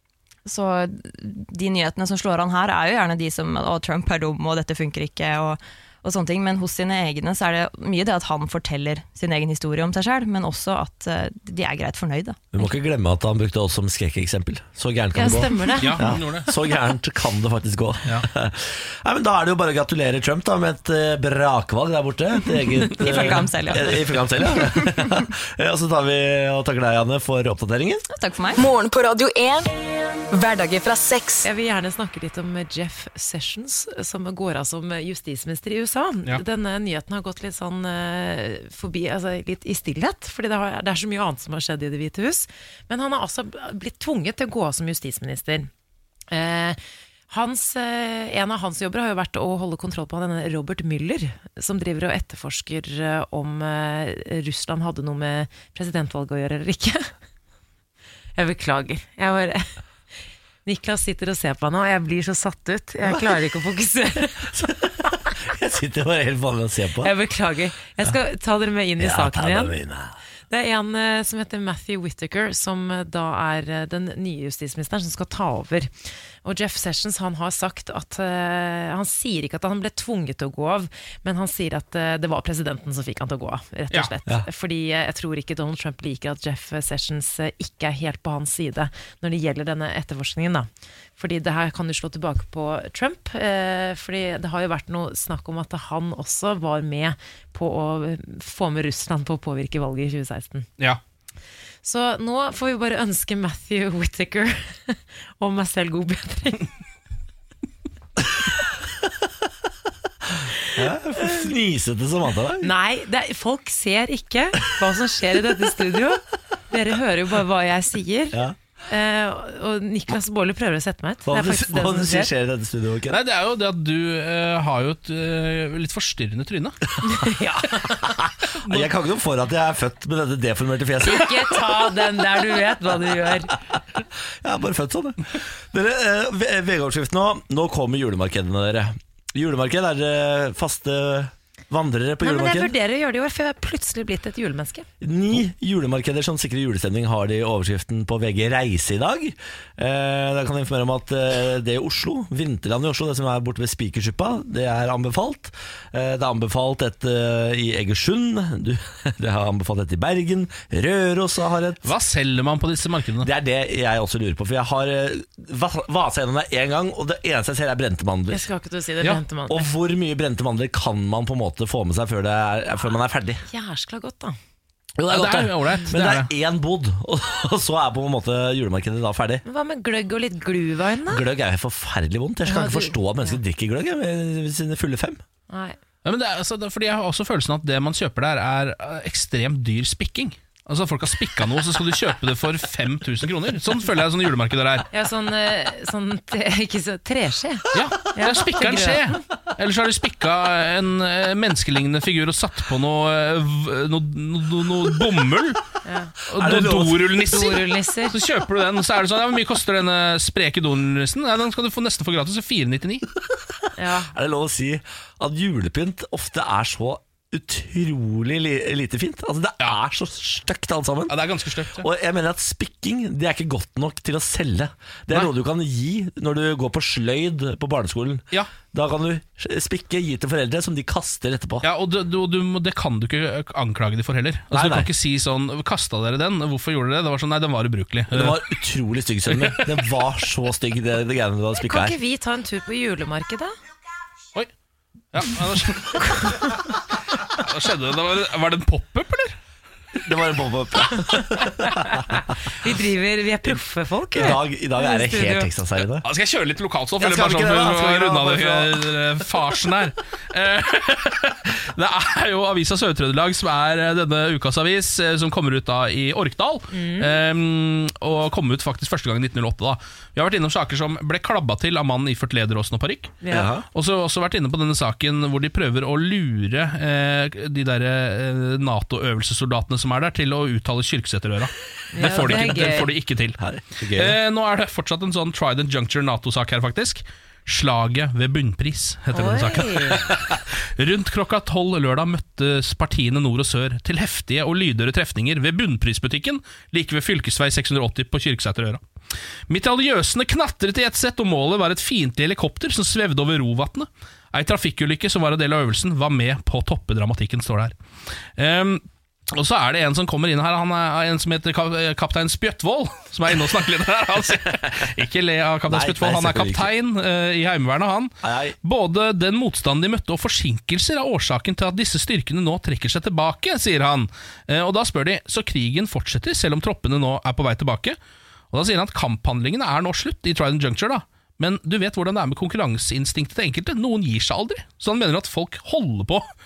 så de nyhetene som slår an her, er jo gjerne de som Å, Trump er dum, og dette funker ikke, og, og sånne ting. Men hos sine egne så er det mye det at han forteller sin egen historie om seg sjøl, men også at eh, de er greit fornøyd, da. Vi må ikke glemme at han brukte oss som skrekkeksempel. Så gærent Ja, kan det gå. stemmer det. Ja, han gjorde det. Så gærent kan det faktisk gå. Nei, men Da er det jo bare å gratulere Trump da med et eh, brakvalg der borte. Et eget, eh, Ifølge ham selv, ja. eh, Ifølge ham selv, ja. ja. Og så tar vi og takker deg, Anne, for oppdateringen. Takk for meg. Morgen på Radio 1. Hverdager fra seks. Jeg vil gjerne snakke litt om Jeff Sessions, som går av som justisminister i USA. Ja. Denne nyheten har gått litt sånn eh, forbi, altså litt i stillhet, fordi det, har, det er så mye annet som har skjedd i Det hvite hus. Men han har altså blitt tvunget til å gå av som justisminister. Eh, hans, eh, en av hans jobber har jo vært å holde kontroll på denne Robert Müller, som driver og etterforsker eh, om eh, Russland hadde noe med presidentvalget å gjøre eller ikke. Jeg beklager. Jeg bare Niklas sitter og ser på meg nå, og jeg blir så satt ut. Jeg klarer ikke å fokusere. Jeg sitter jeg bare helt vanlig og ser på. Jeg beklager. Jeg skal ta dere med inn i Ja, ta saken det igjen. med inn, ja. Det er en eh, som heter Matthew Whittaker, som eh, da er eh, den nye justisministeren som skal ta over. Og Jeff Sessions han har sagt at eh, Han sier ikke at han ble tvunget til å gå av, men han sier at eh, det var presidenten som fikk han til å gå av, rett Ja. og slett. Ja. Fordi eh, jeg tror ikke Donald Trump liker at Jeff Sessions eh, ikke er helt på hans side når det gjelder denne etterforskningen. da. Fordi det her kan jo slå tilbake på Trump. Eh, fordi det har jo vært noe snakk om at han også var med på å eh, få med Russland på å påvirke valget i 2016. Ja. Så nå får vi bare ønske Matthew Whittaker og meg selv god bedring. Ja, Fnisete Samantha der. Nei, det er, folk ser ikke hva som skjer i dette studio. Dere hører jo bare hva jeg sier. Ja. Eh, og Niklas Baarli prøver å sette meg ut. Hva Det er er det faktisk hva det er det som som skjer. skjer i dette studioet? Ken? Nei, det er jo det at du eh, har jo et eh, litt forstyrrende tryne. Jeg kan ikke noe for at jeg er født med dette deformerte fjeset. Ikke ta den der, du vet hva du gjør. Jeg er bare født sånn, jeg. Dere, eh, ve- VG-oppskrift nå. Nå kommer julemarkedene, dere. Julemarked er dere faste vandrere på Nei, men jeg julemarked. vurderer å gjøre det i år, for jeg er plutselig blitt et julemenneske. Ni julemarkeder som sikrer julestemning har de i overskriften på VG Reise i dag. Eh, da kan jeg informere om at eh, det i Oslo, Vinterland i Oslo, det som er borte ved Spikersuppa, det er anbefalt. Eh, det er anbefalt et eh, i Egersund, du, det er anbefalt et i Bergen, Røros har et Hva selger man på disse markedene? Det er det jeg også lurer på, for jeg har eh, va- vasa gjennom det én gang, og det eneste jeg ser er brente mandler. Jeg skal ikke til å si det, Ja, brente mandler. Og hvor mye brente mandler kan man på en måte få med seg før, det er, før man er ferdig? Jæskla godt, da. Jo, det er Ja, godt, det er det. ålreit, Men det det er er én bod, og og så er på en måte julemarkedet da ferdig. Men hva med gløgg og litt gluvain, da? Gløgg er jo forferdelig vondt. Jeg Ja, skal ikke du- forstå at mennesker drikker gløgg jeg, ved sine fulle fem. Nei. Ja, men det er, altså, det er fordi Jeg har også følelsen at det man kjøper der, er eh, ekstremt dyr spikking. Altså Folk har spikka noe, så skal du kjøpe det for 5000 kroner. Sånn føler jeg sånne julemarkeder er. Ja, sånn, eh, sånn te, ikke så, treskje. Ja, Det er spikka en skje! Eller så har de spikka en eh, menneskelignende figur og satt på noe, eh, v- noe, noe, noe bomull. Og Er det noen lov? dorullnisser. Dorullnisser. Så kjøper du den, og så er det sånn Ja, hvor mye koster denne spreke dorullnissen? Nei, den skal du få nesten få gratis, så 499. Er det lov å si at julepynt ofte er så utrolig li lite fint? Altså Det er så stygt alt sammen. Ja, det er ganske støkt, Og jeg mener at spikking det er ikke godt nok til å selge. Det er noe du kan gi når du går på sløyd på barneskolen. Ja. Da kan du spikke, gi til foreldre, som de kaster etterpå. Ja, og du, du, du, må- Det kan du ikke anklage de for heller. Altså, Nei, du kan nei. ikke si sånn 'Kasta dere den? Hvorfor gjorde dere det?' Det var sånn, Nei, den var ubrukelig. Den var utrolig stygg, sønnen min. Den var så stygg, det, det greiene du hadde spikka Kan ikke her. vi ta en tur på julemarkedet? Ja, ja, da skj- Hva skjedde det? Var, det- var det en pop-up, eller? Det var en pop-up. Vi driver, vi er proffe folk. I vi. dag, I dag er det Studio. helt Texas her inne. Ja, skal jeg kjøre litt lokalstoff? Ja, Eller skal bare vi sånn ikke det, da? for Skal å vi ikke runde av det, eh, farsen her. Eh, Det er jo avisa Sør-Trøndelag som er eh, denne ukas avis, eh, som kommer ut da i Orkdal. Eh, og kom ut faktisk første gang i 1908. da Vi har vært innom saker som ble klabba til av mannen iført lederåsen og parykk. Ja. Og så har vi også vært inne på denne saken hvor de prøver å lure eh, de der eh, Nato-øvelsessoldatene som er der, til å uttale Kyrksæterøra. Ja, det, får de det er ikke- det gøy. får de ikke til. gøy, da. Eh, nå er det fortsatt en sånn tried and juncture Nato-sak her, faktisk. Slaget ved bunnpris, heter Oi. denne saken. Rundt klokka tolv lørdag møttes partiene nord og sør til heftige og lydøre trefninger ved bunnprisbutikken like ved fylkesvei 680 på Kyrksæterøra. Mitraljøsene knatret i ett sett, og målet var et fiendtlig helikopter som svevde over rovannet. Ei trafikkulykke som var en del av øvelsen, var med på å toppe dramatikken, står det her. Ehm, og så er det en som kommer inn her, han er en som heter kap- kaptein Spjøttvold, som er inne og snakker litt her. Han sier, ikke le av Nei, kaptein Spjøttvold, nei, han er selvfølgelig ikke. kaptein kaptein eh, i Heimevernet, han. Både den motstanden de møtte og forsinkelser er årsaken til at disse styrkene nå trekker seg tilbake, sier han. Eh, og da spør de så krigen fortsetter selv om troppene nå er på vei tilbake. Og da sier han at kamphandlingene er nå slutt i Trident Juncture, da. Men du vet hvordan det er med konkurranseinstinktet til enkelte. Noen gir seg aldri. Så han mener at folk holder på.